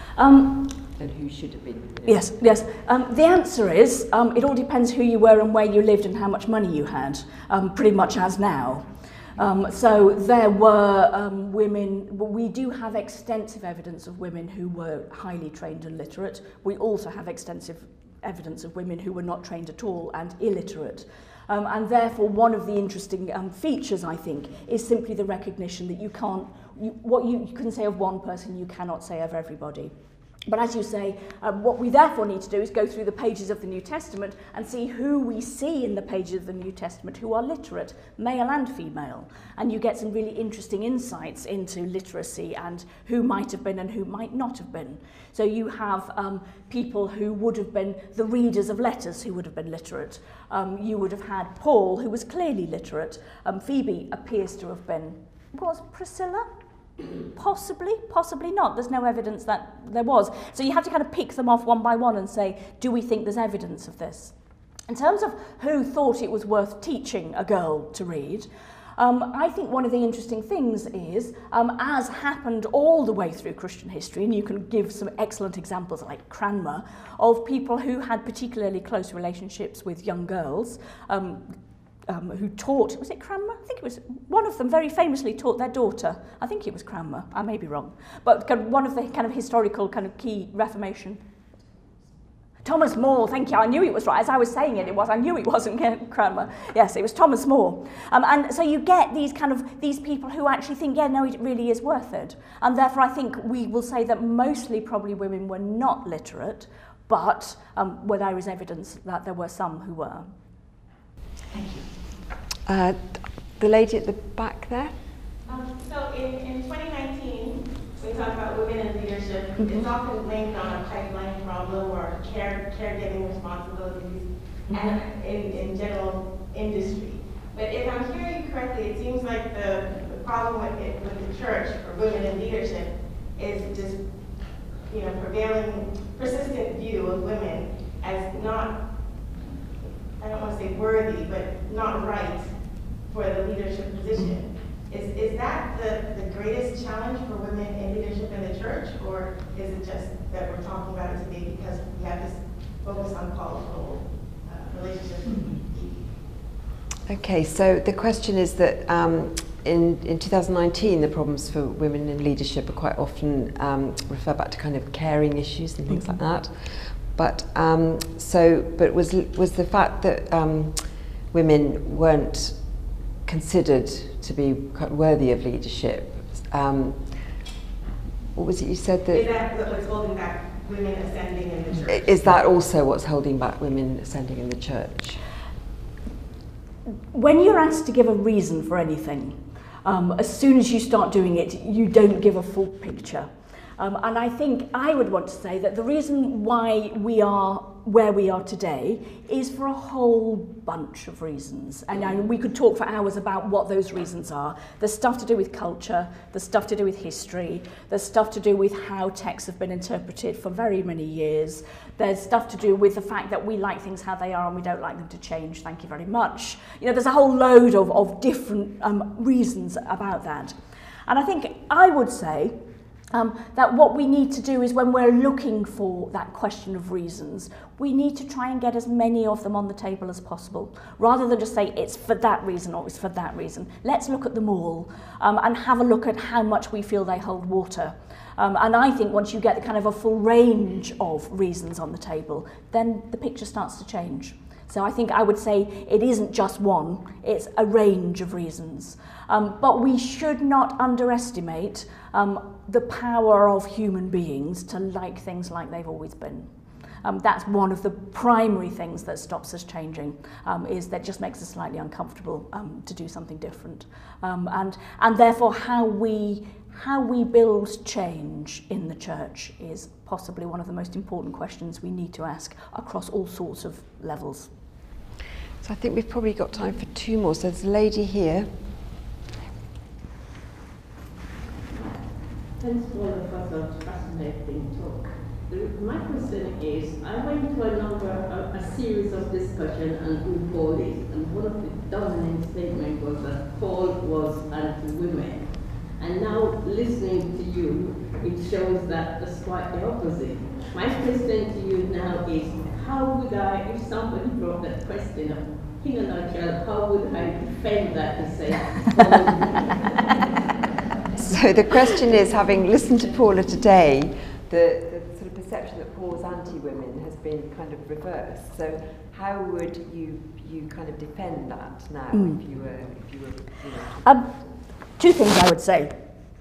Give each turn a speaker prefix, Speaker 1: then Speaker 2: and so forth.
Speaker 1: Um, and who should have been?
Speaker 2: Yes, yes. Um, the answer is um, it all depends who you were and where you lived and how much money you had, um, pretty much as now. Um, so there were um, women, we do have extensive evidence of women who were highly trained and literate. We also have extensive evidence of women who were not trained at all and illiterate. Um, and therefore, one of the interesting um, features, I think, is simply the recognition that you can't, you, what you, you can say of one person, you cannot say of everybody. But as you say, um, what we therefore need to do is go through the pages of the New Testament and see who we see in the pages of the New Testament who are literate, male and female. And you get some really interesting insights into literacy and who might have been and who might not have been. So you have um, people who would have been the readers of letters who would have been literate. Um, you would have had Paul, who was clearly literate. Um, Phoebe appears to have been, was Priscilla? Possibly, possibly not. There's no evidence that there was. So you have to kind of pick them off one by one and say, do we think there's evidence of this? In terms of who thought it was worth teaching a girl to read, um, I think one of the interesting things is, um, as happened all the way through Christian history, and you can give some excellent examples like Cranmer, of people who had particularly close relationships with young girls, um, um, who taught, was it Cranmer? I think it was, one of them very famously taught their daughter, I think it was Cranmer, I may be wrong, but one of the kind of historical kind of key Reformation. Thomas More, thank you, I knew it was right. As I was saying it, it was, I knew it wasn't Cranmer. Yes, it was Thomas More. Um, and so you get these kind of, these people who actually think, yeah, no, it really is worth it. And therefore I think we will say that mostly probably women were not literate, but um, where there is evidence that there were some who were. Thank you.
Speaker 1: Uh, the lady at the back there.
Speaker 3: Um, so in, in 2019, we talk about women in leadership. Mm-hmm. It's often linked on a pipeline problem or care, caregiving responsibilities mm-hmm. and in, in general industry. But if I'm hearing correctly, it seems like the, the problem with, it, with the church for women in leadership is just, you know, prevailing, persistent view of women as not, I don't want to say worthy, but not right for the leadership position. Is, is that the, the greatest challenge for women in leadership in the church, or is it just that we're talking about it today because we have this focus on qualified uh, relationships?
Speaker 1: Okay, so the question is that um, in, in 2019, the problems for women in leadership are quite often um, refer back to kind of caring issues and things mm-hmm. like that. But um, so, but was was the fact that um, women weren't considered to be worthy of leadership. Um, what was it you said that?
Speaker 3: Is that what's holding back women ascending in the church?
Speaker 1: Is that also what's holding back women ascending in the church?
Speaker 2: When you're asked to give a reason for anything, um, as soon as you start doing it, you don't give a full picture. Um, and I think I would want to say that the reason why we are where we are today is for a whole bunch of reasons. And I, we could talk for hours about what those reasons are. There's stuff to do with culture, there's stuff to do with history, there's stuff to do with how texts have been interpreted for very many years. There's stuff to do with the fact that we like things how they are and we don't like them to change. Thank you very much. You know, there's a whole load of, of different um, reasons about that. And I think I would say um, that what we need to do is when we're looking for that question of reasons, we need to try and get as many of them on the table as possible, rather than just say it's for that reason or it's for that reason. Let's look at them all um, and have a look at how much we feel they hold water. Um, and I think once you get the kind of a full range of reasons on the table, then the picture starts to change. So I think I would say it isn't just one, it's a range of reasons. Um, but we should not underestimate um, the power of human beings to like things like they've always been. Um, that's one of the primary things that stops us changing, um, is that just makes us slightly uncomfortable um, to do something different. Um, and, and therefore how we, how we build change in the church is possibly one of the most important questions we need to ask across all sorts of levels.
Speaker 1: So I think we've probably got time for two more. So there's a lady here.
Speaker 4: Thanks for the fascinating talk. My question is, I went to a number, a, a series of discussion on Paul and one of the dominant statements was that Paul was anti-women. And now listening to you, it shows that it's quite the opposite. My question to you now is, how would I, if somebody brought that question up, in a nutshell, how would I defend that and say,
Speaker 1: So the question is, having listened to Paula today, the, the sort of perception that Paul's anti-women has been kind of reversed. So how would you you kind of defend that now mm. if you were if you were you know,
Speaker 2: um, two things I would say.